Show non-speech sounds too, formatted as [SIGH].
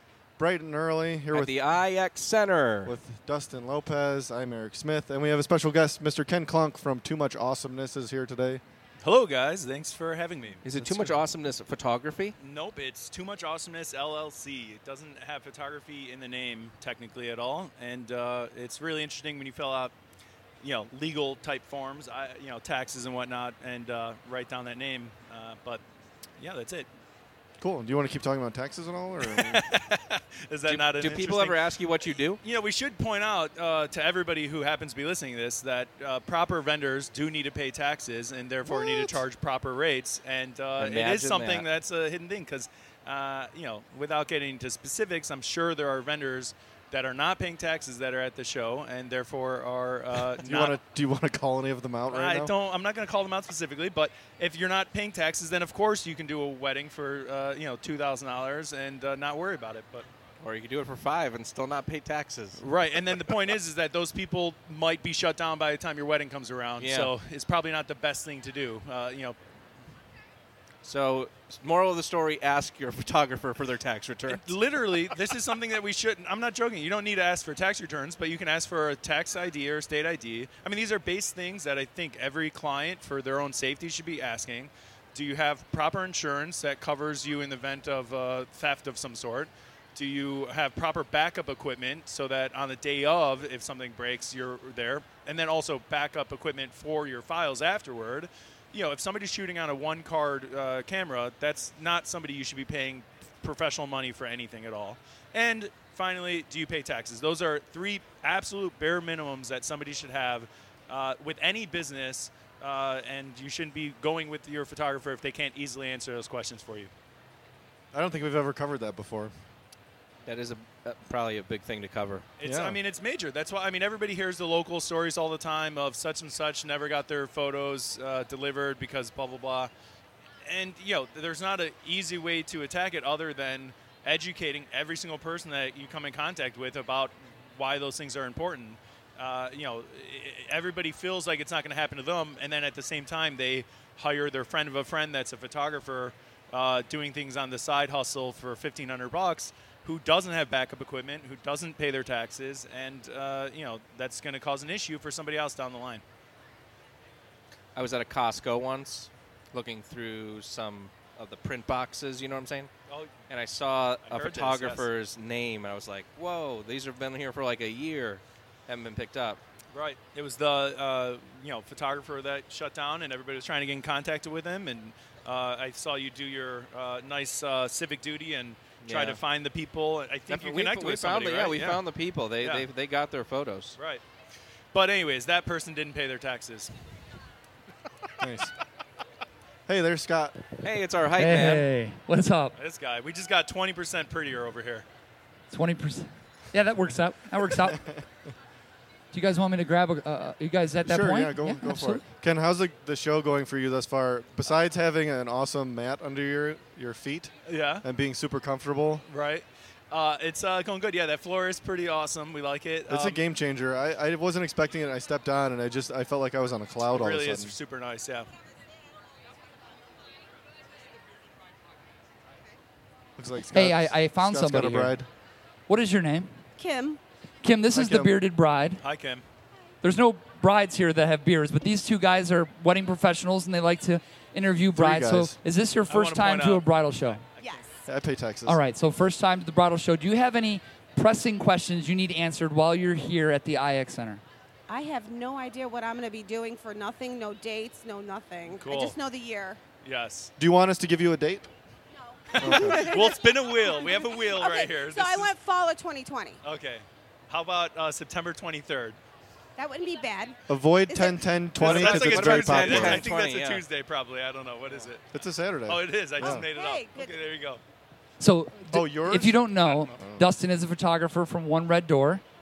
bright and early, here at with, the IX Center. [LAUGHS] with Dustin Lopez. I'm Eric Smith, and we have a special guest, Mr. Ken Klunk from Too Much Awesomeness is here today. Hello, guys. Thanks for having me. Is it too much awesomeness of photography? Nope, it's Too Much Awesomeness LLC. It doesn't have photography in the name technically at all, and uh, it's really interesting when you fill out, you know, legal type forms, I, you know, taxes and whatnot, and uh, write down that name. Uh, but yeah, that's it. Cool. Do you want to keep talking about taxes and all? Or [LAUGHS] Is that do not? An do people ever interesting- ask you what you do? You know, we should point out uh, to everybody who happens to be listening to this that uh, proper vendors do need to pay taxes and therefore need to What? charge proper rates. And uh, it Imagine is something that. that's a hidden thing because, uh, you know, without getting into specifics, I'm sure there are vendors that are not paying taxes that are at the show and therefore are [LAUGHS] uh, do you not. want to do you want to call any of them out right I now? don't. I'm not going to call them out specifically, but if you're not paying taxes, then of course you can do a wedding for uh, you know two thousand dollars and uh, not worry about it. But Or you could do it for five and still not pay taxes. Right, and then the point is, is that those people might be shut down by the time your wedding comes around. Yeah. So it's probably not the best thing to do. Uh, you know, So, moral of the story: ask your [LAUGHS] photographer for their tax return. literally, this is something that we shouldn't. I'm not joking. You don't need to ask for tax returns, but you can ask for a tax ID or state ID. I mean, these are base things that I think every client, for their own safety, should be asking. Do you have proper insurance that covers you in the event of uh, theft of some sort? Do you have proper backup equipment so that on the day of, if something breaks, you're there? And then also backup equipment for your files afterward. You know, if somebody's shooting on a one card uh, camera, that's not somebody you should be paying professional money for anything at all. And finally, do you pay taxes? Those are three absolute bare minimums that somebody should have uh, with any business. Uh, and you shouldn't be going with your photographer if they can't easily answer those questions for you. I don't think we've ever covered that before. That is a, uh, probably a big thing to cover. It's, Yeah. I mean, it's major. That's why, I mean, everybody hears the local stories all the time of such and such never got their photos uh, delivered because blah, blah, blah. And, you know, there's not an easy way to attack it other than educating every single person that you come in contact with about why those things are important. Uh, you know, i- everybody feels like it's not going to happen to them, and then at the same time, they hire their friend of a friend that's a photographer uh, doing things on the side hustle for fifteen hundred bucks, who doesn't have backup equipment, who doesn't pay their taxes, and uh, you know that's going to cause an issue for somebody else down the line. I was at a Costco once, looking through some of the print boxes. You know what I'm saying? Oh, And I saw a heard this, yes. photographer's name, and I was like, "Whoa, these have been here for like a year, haven't been picked up." right. It was the uh, you know photographer that shut down, and everybody was trying to get in contact with him. And uh, I saw you do your uh, nice uh, civic duty and try Yeah. to find the people. I think you we, connected we with found somebody, the, right? yeah, we found the people. They, Yeah. they they got their photos. right. But anyways, that person didn't pay their taxes. Nice. [LAUGHS] hey, there's Scott. Hey, it's our hype Hey, man. what's up? This guy, we just got twenty percent prettier over here. Twenty percent. Yeah, that works out. That works [LAUGHS] out. Do you guys want me to grab a? Uh, you guys at that sure, point? yeah, go, go for it. absolutely. Ken, how's the, the show going for you thus far? Besides having an awesome mat under your, your feet Yeah. and being super comfortable, Right. Uh, it's uh, going good. Yeah, that floor is pretty awesome. We like it. It's a Um, game changer. I, I wasn't expecting it. I stepped on and I just I felt like I was on a cloud all Really of a is sudden. super nice. Yeah. Looks like Hey, Scott's- I- I found Scott's got somebody here. a bride. What is your name? Kim. Kim. This Hi, is Kim. the bearded bride. Hi, Kim. There's no brides here that have beards, but these two guys are wedding professionals and they like to interview brides. So, guys. is this your first wanna time point to a out- bridal show? Yes. I pay taxes. All right. So, first time to the bridal show. Do you have any pressing questions you need answered while you're here at the IX Center? I have no idea what I'm going to be doing for nothing, no dates, no nothing. I Cool. just know the year. Yes. [LAUGHS] Do you want us to give you a date? we'll spin a wheel. We have a wheel right here. So This I is- went fall of 2020. Okay. How about uh, September 23rd? That wouldn't be bad. Avoid Is 10, it- 10, 20 That's because like a it's very Tuesday. popular. [LAUGHS] I think that's 10/20, a yeah. Tuesday, probably. I don't know. What is it? It's a Saturday. Oh, it is. I just Yeah. made it Hey, up. good. Okay, there you go. So, Oh, d- yours? if you don't know, Dustin is a photographer from One Red Door.